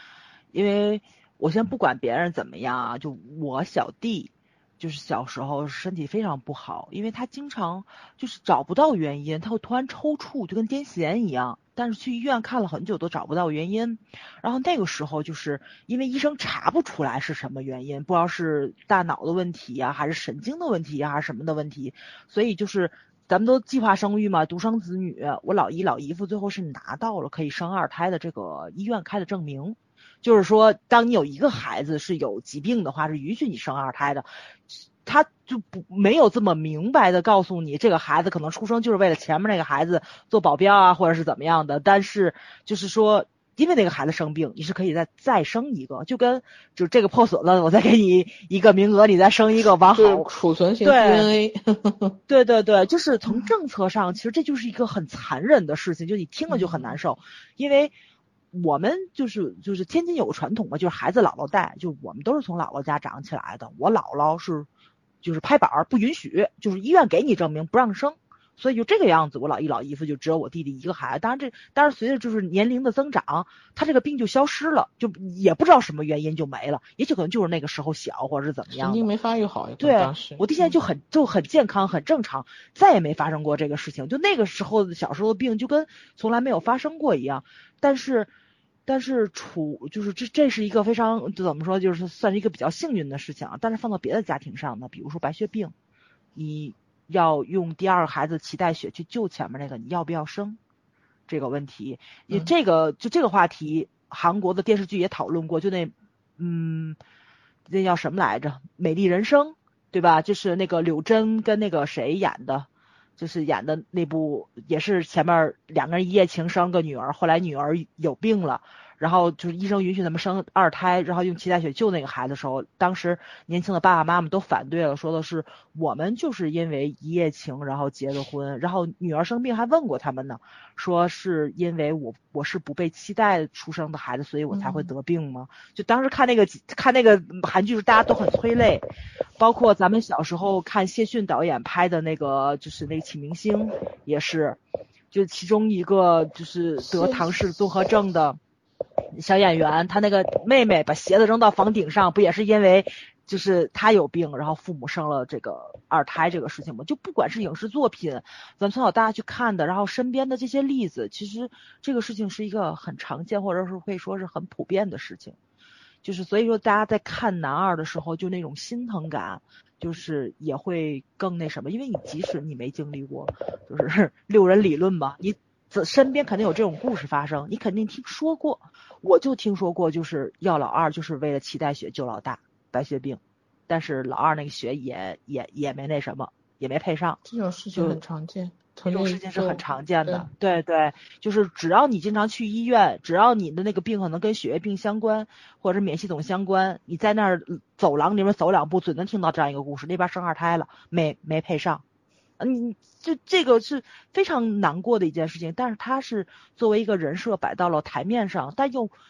因为我先不管别人怎么样啊，就我小弟，就是小时候身体非常不好，因为他经常就是找不到原因，他会突然抽搐，就跟癫痫一样。但是去医院看了很久都找不到原因，然后那个时候就是因为医生查不出来是什么原因，不知道是大脑的问题呀、还是神经的问题呀、还是什么的问题，所以就是咱们都计划生育嘛，独生子女，我老姨老姨夫最后是拿到了可以生二胎的这个医院开的证明，就是说当你有一个孩子是有疾病的话，是允许你生二胎的。他就不没有这么明白的告诉你，这个孩子可能出生就是为了前面那个孩子做保镖啊，或者是怎么样的。但是就是说，因为那个孩子生病，你是可以再再生一个，就跟就这个破损了，我再给你一个名额，你再生一个完好。就是储存型对 DNA，对对对，就是从政策上，其实这就是一个很残忍的事情，就你听了就嗯很难受，因为。我们就是就是天津有个传统嘛，就是孩子姥姥带，就我们都是从姥姥家长起来的。我姥姥是就是拍板儿不允许，就是医院给你证明不让生，所以就这个样子。我老姨老姨夫就只有我弟弟一个孩子，当然这当然随着就是年龄的增长，他这个病就消失了，就也不知道什么原因就没了，也许可能就是那个时候小或者是怎么样 神的。经没发育好，也可能对当时嗯我弟现在就很就很健康，很正常，再也没发生过这个事情。就那个时候小时候的病，就跟从来没有发生过一样。但是，但是处就是这这是一个非常就怎么说，就是算是一个比较幸运的事情啊。但是放到别的家庭上呢，比如说白血病，你要用第二个孩子脐带血去救前面那个，你要不要生？这个问题，也嗯这个就这个话题，韩国的电视剧也讨论过，就那嗯，那叫什么来着，《美丽人生》对吧？就是那个柳真跟那个谁演的，就是演的那部也是前面儿两个人一夜情生个女儿，后来女儿有病了。然后就是医生允许他们生二胎，然后用脐带血救那个孩子的时候，当时年轻的爸爸妈妈都反对了，说的是我们就是因为一夜情然后结的婚，然后女儿生病还问过他们呢，说是因为我我是不被期待出生的孩子，所以我才会嗯得病吗？就当时看那个看那个韩剧，时候，大家都很催泪，包括咱们小时候看谢逊导演拍的那个，就是那个《启明星》，也是，就其中一个就是得唐氏综合症的小演员，他那个妹妹把鞋子扔到房顶上，不也是因为就是他有病，然后父母生了这个二胎这个事情吗？就不管是影视作品，咱们从小到大去看的，然后身边的这些例子，其实这个事情是一个很常见，或者是可以说是很普遍的事情。就是所以说，大家在看男二的时候，就那种心疼感，就是也会更那什么，因为你即使你没经历过，就是 六人理论嘛，你自身边肯定有这种故事发生，你肯定听说过。我就听说过，就是要老二就是为了脐带血救老大白血病，但是老二那个血也也也没那什么，也没配上。这种事情就很常见，这这种事情是很常见的，对对，就是只要你经常去医院，只要你的那个病可能跟血液病相关，或者是免疫系统相关，你在那儿走廊里面走两步，准能听到这样一个故事。那边生二胎了，没没配上，嗯，就这个是非常难过的一件事情。但是他是作为一个人设摆到了台面上，但又